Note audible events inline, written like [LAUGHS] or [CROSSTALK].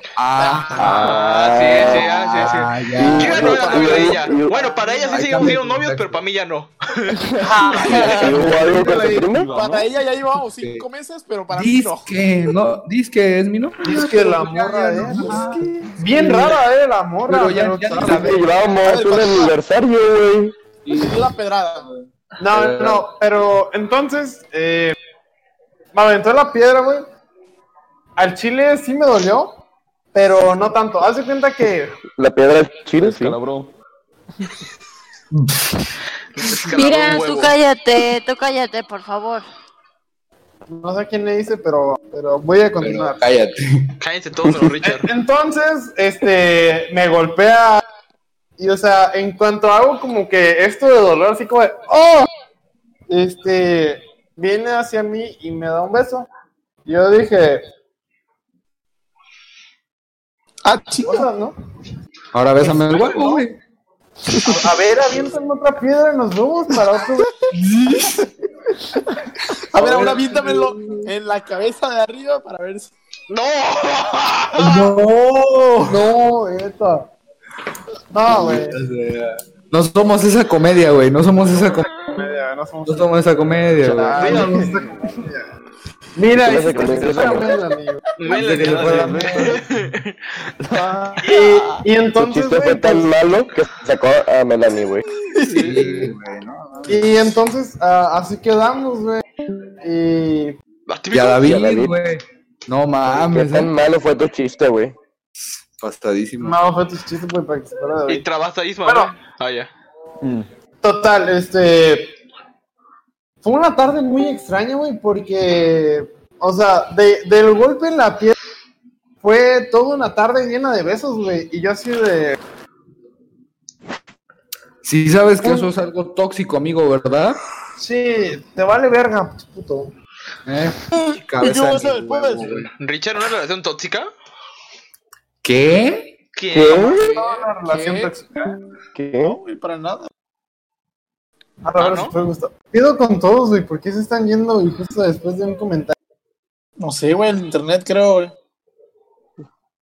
Ah, Ah, sí, sí, ah, sí, sí. ya. Yo ya no era novio de ella. Yo- Bueno, para ella sí Ahí siguen también. siendo novios, pero para mí ya no. [LAUGHS] ¿Y hubo algo con tu prima? Ah, Para ella ya llevábamos cinco meses, pero para mí Diz no. que, no, diz que es mi novia. Diz que la pero ya- morra ya no. ¿eh? es. bien rara, eh, la morra. Pero ya- ya ni la Sí, ve. Llevábamos un aniversario, güey. Es la pedrada. güey. No, no, no, pero entonces, eh, me aventó la piedra, güey. Al chile sí me dolió, pero no tanto. Haz de cuenta que La piedra del chile, sí. Descalabró. Mira, un tú huevo. cállate, tú cállate, por favor. no sé quién le hice, pero, pero voy a continuar. Pero cállate. Cállense todos, menos Richard. [LAUGHS] Entonces, este, me golpea. Y, o sea, en cuanto hago como que esto de dolor, así como de, ¡oh! Este, viene hacia mí y me da un beso. Yo dije, Ah, "Puta, chica. ¿no? Ahora bésame el huevo, güey. A, a ver, aviéntame otra piedra en los huevos para otro. [LAUGHS] A ver, ahora aviéntamelo en la cabeza de arriba para ver si. ¡No! ¡No! No, neta. No, güey. No somos esa comedia, güey. No somos esa comedia. Media, No somos... No somos esa comedia, güey. Ah, Mira, Yo no sé ese cómo es eso, güey. amigo. Antes de que fuera Mela, [LAUGHS] Y, y Tu entonces, chiste güey, fue pues, tan malo que sacó a Melanie, güey. Sí, güey, no. pues, Y entonces, ah, así quedamos, güey. Y La típica- Y a Ya, David. David, güey. No Qué mames, tan eh. malo fue tu chiste, güey. Pastadísimo. no, fue tus chistes, güey, para que se fuera de Y ahí. trabaste a Isma, Bueno. güey. Ah, ya. Total, este. Fue una tarde muy extraña, güey, porque. O sea, de- del golpe en la piel fue toda una tarde llena de besos, güey. Y yo así de. Si sabes que eso es algo tóxico, amigo, ¿verdad? Sí, te vale verga, pues, puto. Eh, yo cabeza. eso en el después. huevo, güey. ¿Richard, una relación tóxica? ¿Qué? ¿Qué? Toda una relación pues, tóxica. ¿Qué? No, güey, para nada. A ver, Ah, a ver ¿no? si fue gusto. Pido con todos, güey, ¿por qué se están yendo? Y justo después de un comentario. No sé, güey, el internet creo, güey.